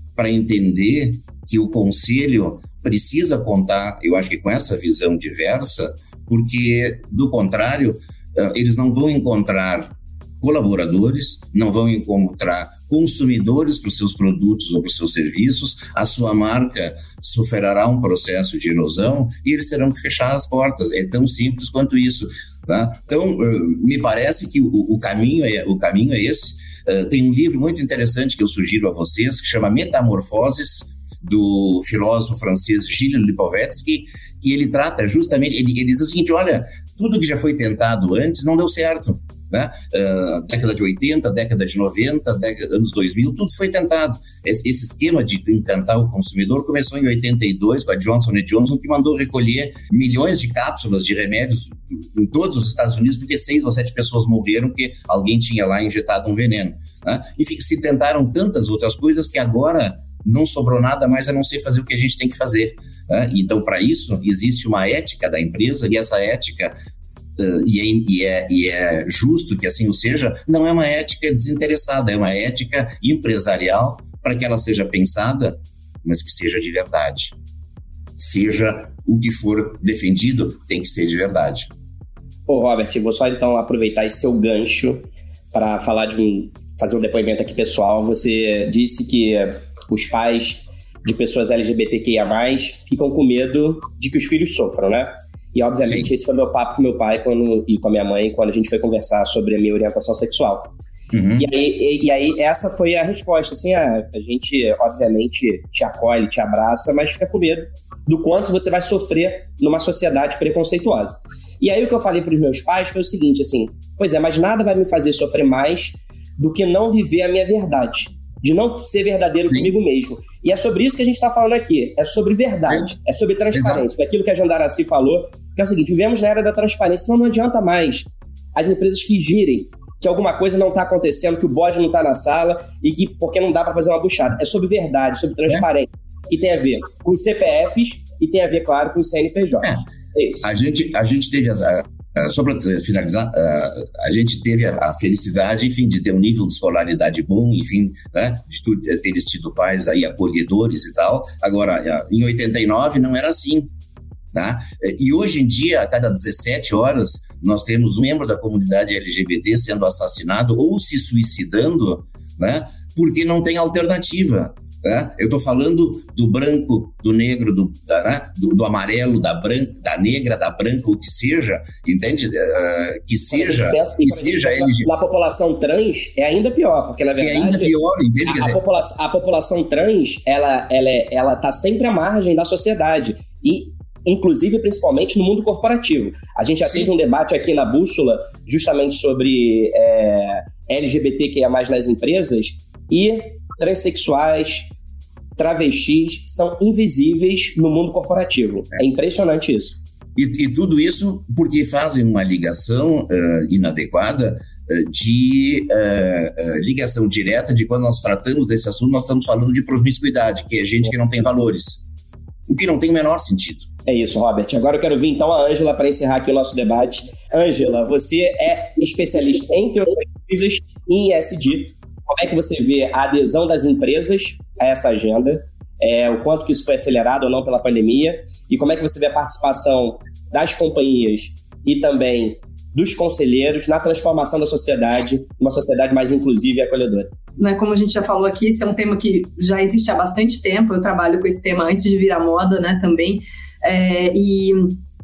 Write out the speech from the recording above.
para entender que o conselho precisa contar, eu acho que com essa visão diversa, porque, do contrário, uh, eles não vão encontrar colaboradores, não vão encontrar consumidores para os seus produtos ou para os seus serviços, a sua marca sofrerá um processo de erosão e eles terão que fechar as portas. É tão simples quanto isso. Tá? Então, uh, me parece que o, caminho é, o caminho é esse. Uh, tem um livro muito interessante que eu sugiro a vocês, que chama Metamorfoses, do filósofo francês Gilles Lipovetsky, que ele trata justamente, ele, ele diz o seguinte, olha, tudo que já foi tentado antes não deu certo. Né? Uh, década de 80, década de 90, década, anos 2000, tudo foi tentado. Esse, esse, esquema de encantar o consumidor começou em 82 com a Johnson Johnson, que mandou recolher milhões de cápsulas de remédios em todos os Estados Unidos, porque seis ou sete pessoas morreram porque alguém tinha lá injetado um veneno. Né? Enfim, se tentaram tantas outras coisas que agora não sobrou nada mais a não ser fazer o que a gente tem que fazer. Né? Então, para isso, existe uma ética da empresa e essa ética e, é, e, é, e, é, justo que assim o seja, não é uma ética desinteressada, é uma ética empresarial para que ela seja pensada, mas que seja de verdade. Seja o que for defendido, tem que ser de verdade. Ô, Robert, vou só então aproveitar esse seu gancho para falar de um. fazer um depoimento aqui pessoal. Você disse que os pais de pessoas LGBTQIA ficam com medo de que os filhos sofram, né? E obviamente Sim. esse foi meu papo com meu pai quando, e com a minha mãe quando a gente foi conversar sobre a minha orientação sexual. Uhum. E, aí, e, e, aí essa foi a resposta, assim, ah, a gente obviamente te acolhe, te abraça, mas fica com medo do quanto você vai sofrer numa sociedade preconceituosa. E aí o que eu falei para os meus pais foi o seguinte, assim, pois é, mas nada vai me fazer sofrer mais do que não viver a minha verdade, de não ser verdadeiro Sim. comigo mesmo. E é sobre isso que a gente está falando aqui, é sobre verdade, é, é sobre transparência, Exato. aquilo que a Jandaraci falou, que é o seguinte, vivemos na era da transparência, então não adianta mais as empresas fingirem que alguma coisa não está acontecendo, que o bode não está na sala e que porque não dá para fazer uma buchada. É sobre verdade, sobre transparência, é. que tem a ver com os CPFs e tem a ver, claro, com os CNPJ. É. A gente, a gente teve, a, a, só para finalizar, a, a, gente teve a, felicidade, enfim, de ter um nível de escolaridade bom, enfim, né, de ter tido pais aí acolhedores e tal. Agora, em 89 não era assim. Tá? E hoje em dia, a cada 17 horas, nós temos um membro da comunidade LGBT sendo assassinado ou se suicidando, né? porque não tem alternativa. Né? Eu estou falando do branco, do negro, do, da, né? do, do, amarelo, da branca, da negra, da branca, o que seja, entende? Uh, que seja, pensa, que seja LGBT. Na população trans é ainda pior, porque na verdade é ainda pior, entende? A, a, população, a população trans ela ela é, ela está sempre à margem da sociedade e inclusive principalmente no mundo corporativo. A gente já Sim. teve um debate aqui na Bússola justamente sobre é, LGBTQIA+, nas empresas e transexuais, travestis são invisíveis no mundo corporativo. É, impressionante isso. E, e, tudo isso porque fazem uma ligação uh, inadequada uh, de uh, ligação direta de quando nós tratamos desse assunto, nós estamos falando de promiscuidade, que é gente que não tem valores, o que não tem o menor sentido. É isso, Robert. Agora eu quero vir então a Ângela para encerrar aqui o nosso debate. Ângela, você é especialista, entre outras coisas, em ESG. Como é que você vê a adesão das empresas a essa agenda? É, o quanto que isso foi acelerado ou não pela pandemia? E como é que você vê a participação das companhias e também dos conselheiros na transformação da sociedade, uma sociedade mais inclusiva e acolhedora. Né, como a gente já falou aqui, esse é um tema que já existe há bastante tempo. Eu trabalho com esse tema antes de virar moda, né, também. É, e